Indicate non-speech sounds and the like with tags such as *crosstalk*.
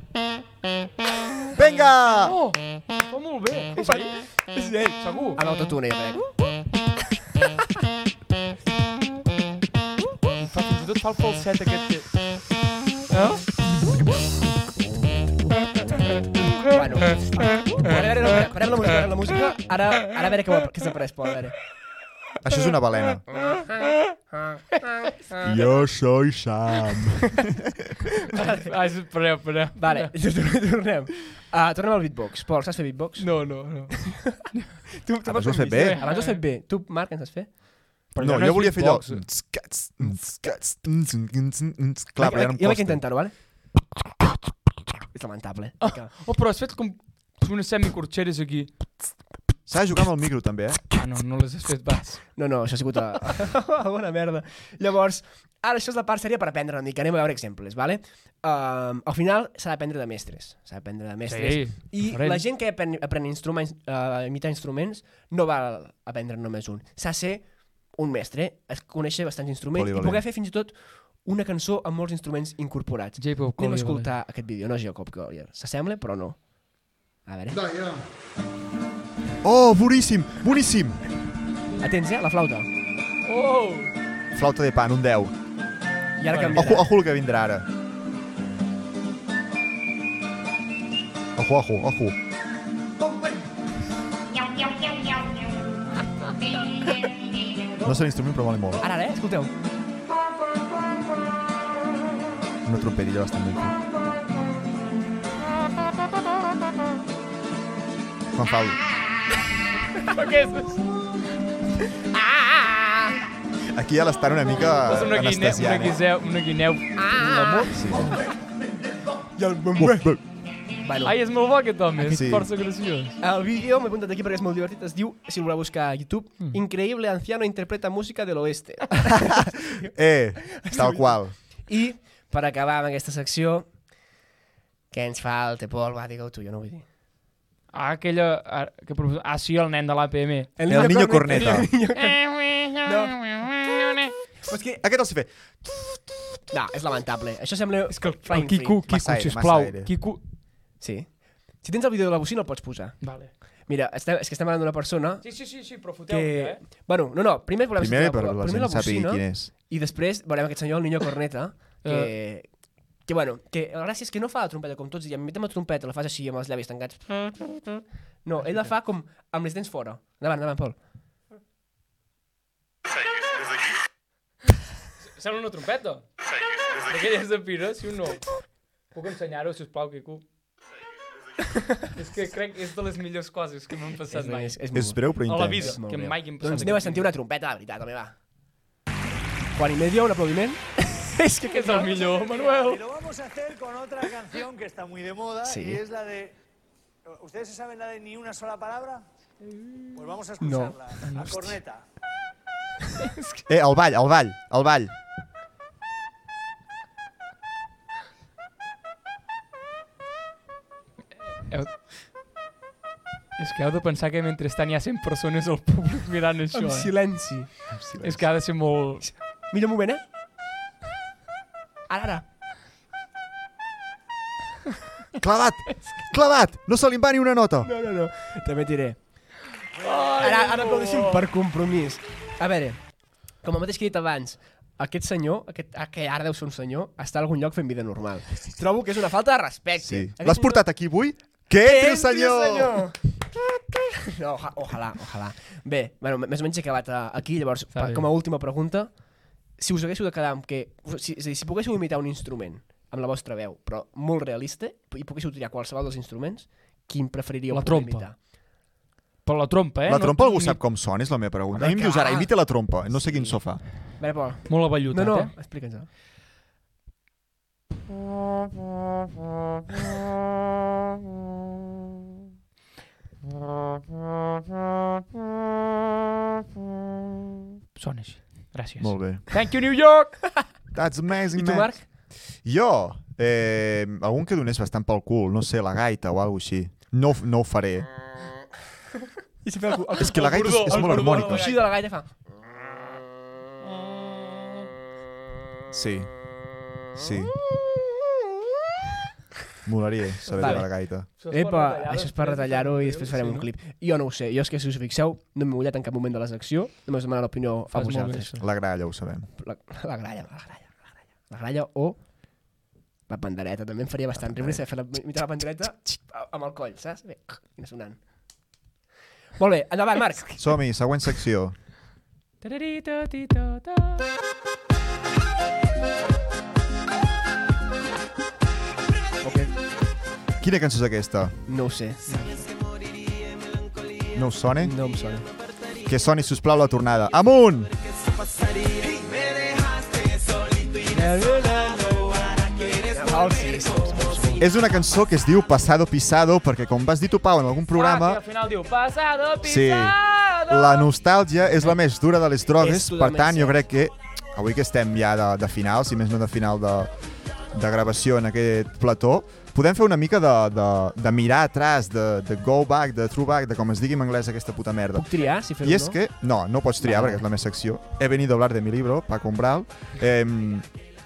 Vinga! Oh, fa molt bé. És ell, és ell, segur. Amb eh? autotune, jo *laughs* crec. Fa, fins i tot fa el falset aquest *laughs* que... é Eh? Bueno. A veure, a veure, no, parem la música, parem la música. Ara, ara a veure què, ho- què s'ha pres, Pol, a veure. Això és una balena. Jo soy Sam. Ah, espereu, espereu. Vale, *laughs* tornem. Uh, tornem al beatbox. Pol, saps fer beatbox? No, no, no. Tu, tu Abans pots ho has fet bé. vist, Abans ho has fet bé. Tu, Marc, ens has fet? Però No, ja no jo és volia fer allò. beatbox. Clar, però ja no em jo vaig costa. intentar-ho, vale? És lamentable. Vinga. Oh, però has fet com unes semicorxeres aquí. S'ha de jugar amb el micro, també, eh? Ah, no, no les has fet, vas. No, no, això ha sigut *laughs* a... una merda. Llavors, ara això és la part sèria per aprendre una mica. Anem a veure exemples, vale? Um, al final s'ha d'aprendre de mestres. S'ha d'aprendre de mestres. Sí, I referent. la gent que apren, apren instruments, uh, imitar instruments no val aprendre només un. S'ha de ser un mestre, es conèixer bastants instruments Polivalent. i poder fer fins i tot una cançó amb molts instruments incorporats. J-Pop Anem a né? Collier. escoltar aquest vídeo, no és Jacob Collier. S'assembla, però no. A veure. Oh, boníssim, boníssim. Atents, eh? La flauta. Oh! Flauta de pan, un 10. I ara Bueno. Ojo, canviarà. ojo el que vindrà ara. Ojo, ojo, ojo. No sé l'instrument, però mola i molt. Ara, ara, eh? Escolteu. Una trompetilla bastant ben feta. Juan Pablo. Aquestes! Aquí ja l'estan una mica Posa Ah! una guineu, una anestesiant, eh? guineu, una guineu. Ah! Sí. I el Bueno, Ai, és molt bo aquest home, és Sí. força graciós. El vídeo m'he apuntat aquí perquè és molt divertit. Es diu, si el voleu buscar a YouTube, Mm. Increíble Anciano interpreta música de l'oeste. Eh, tal qual. I, per acabar amb aquesta secció, què ens falta, Pol? Va, digue-ho tu, jo no ho vull dir. Ah, aquella... ah, Que professor... Ah, sí, el nen de l'APM. *laughs* El niño corneta. Però és que, Aquest el sé fer. no, és lamentable. Això sembla... És que el, el Flying Flea. Quico, Quico, Massa aire, sisplau. massa aire. Quico... Sí. Si tens el vídeo de la bocina, el pots posar. Vale. Mira, estem, és que estem parlant d'una persona Sí, sí, sí, sí però foteu que... Bueno, no, no, primer volem eh. Primer, sentir per la primer gent sàpiga quin és. Ah. I després veurem aquest senyor, el Niño Corneta, que... Que, bueno, que la gràcia és que no fa la trompeta com tots diem, metem la trompeta, la fas així amb els llavis tancats. Mm, No, ell la fa com amb les dents fora. Endavant, endavant, Pol. Sembla una trompeta. D'aquelles de pira, sí o no? Puc ensenyar-ho, sisplau, Quico? és que crec que és de les millors coses que m'han passat mai. és, És breu, però A intens. la vida, molt que breu. mai que em passat. Doncs aneu a sentir una trompeta, la veritat, home, va. Juan i medio, un aplaudiment. és que És el millor, Manuel. Y lo vamos a hacer con otra canción que está muy de moda Sí. y es la de. ¿Ustedes se saben la de ni una sola palabra? Pues vamos a escucharla. A corneta. Eh, el ball, el ball, el ball. Heu... És que heu de pensar que mentrestant hi ha 100 persones al públic mirant això, Amb eh? silenci. És que ha de ser molt... Millor moment, eh? Ara, ara. Clavat, clavat. No se li va ni una nota. No, no, no. També tiré. Ara, ara aplaudeixin per compromís. A veure, com el mateix que he dit abans, aquest senyor, aquest, ah, que ara deu ser un senyor, està a algun lloc fent vida normal. Trobo que és una falta de respecte. Sí. Aquest L'has senyor- portat aquí avui? Que Que entri, entri, senyor! No, oja- ojalà, ojalà. Bé, bueno, més o menys he acabat eh, aquí, llavors, Està pa- bé. com a última pregunta, si us haguéssiu de quedar amb que... Si, és a dir, si poguéssiu imitar un instrument amb la vostra veu, però molt realista, i poguéssiu triar qualsevol dels instruments, quin preferiríeu La poder trompa. imitar? Per la trompa, eh? La No trompa algú ni- sap com sona, és la meva pregunta. A mi Home, em dius clar. ara, imita la trompa. eh? No sé quin sofà. A veure, Pol. Molt avallutat, No, no, eh? explica'ns. Sona així. Gràcies. Molt bé. Thank you, New York! That's amazing, I tu, man. Marc? Jo, eh, algun que donés bastant pel cul, no sé, la gaita o alguna així. No, ho f- no ho faré. I si feu el, el, És que la gaita és, és el molt cordó, harmònica. coixí de la gaita fa... Sí. Sí. *laughs* Molaria saber Vale. tocar la gaita. Epa, això és per retallar-ho i després farem un clip. Jo no ho sé, jo és que si us fixeu, no m'he mullat en cap moment de la secció, només demanar l'opinió a Fas molt bé, vosaltres. això. La gralla, ho sabem. La, la gralla, la gralla, la gralla. La gralla o la pandereta, també em faria bastant riure si fer la, imitar la pandereta a- amb el coll, saps? Bé, quina sonant. Molt bé, endavant, Marc. Som-hi, següent secció. Tararitatitatà. Quina cançó és aquesta? No ho sé. No us sona? No em sona. Que soni, sisplau, la tornada. Amunt! Ah, sí, sí, sí. És una cançó que es diu Pasado Pisado perquè, com vas dir tu, Pau, en algun Ah, que programa, al final diu, pasado, Sí. pisado. la nostàlgia és la més dura de les drogues. És totalment Per tant, jo cert. crec que avui que estem ja de, de final, si més no de final de, de gravació en aquest plató, podem fer una mica de, de, de mirar atràs, de, de go back, de true back, de com es digui en anglès aquesta puta merda. Puc triar, si fer-ho I és no? que... No, no pots triar Vale. perquè és la meva secció. He venido a hablar de mi libro, Paco Umbral. Eh,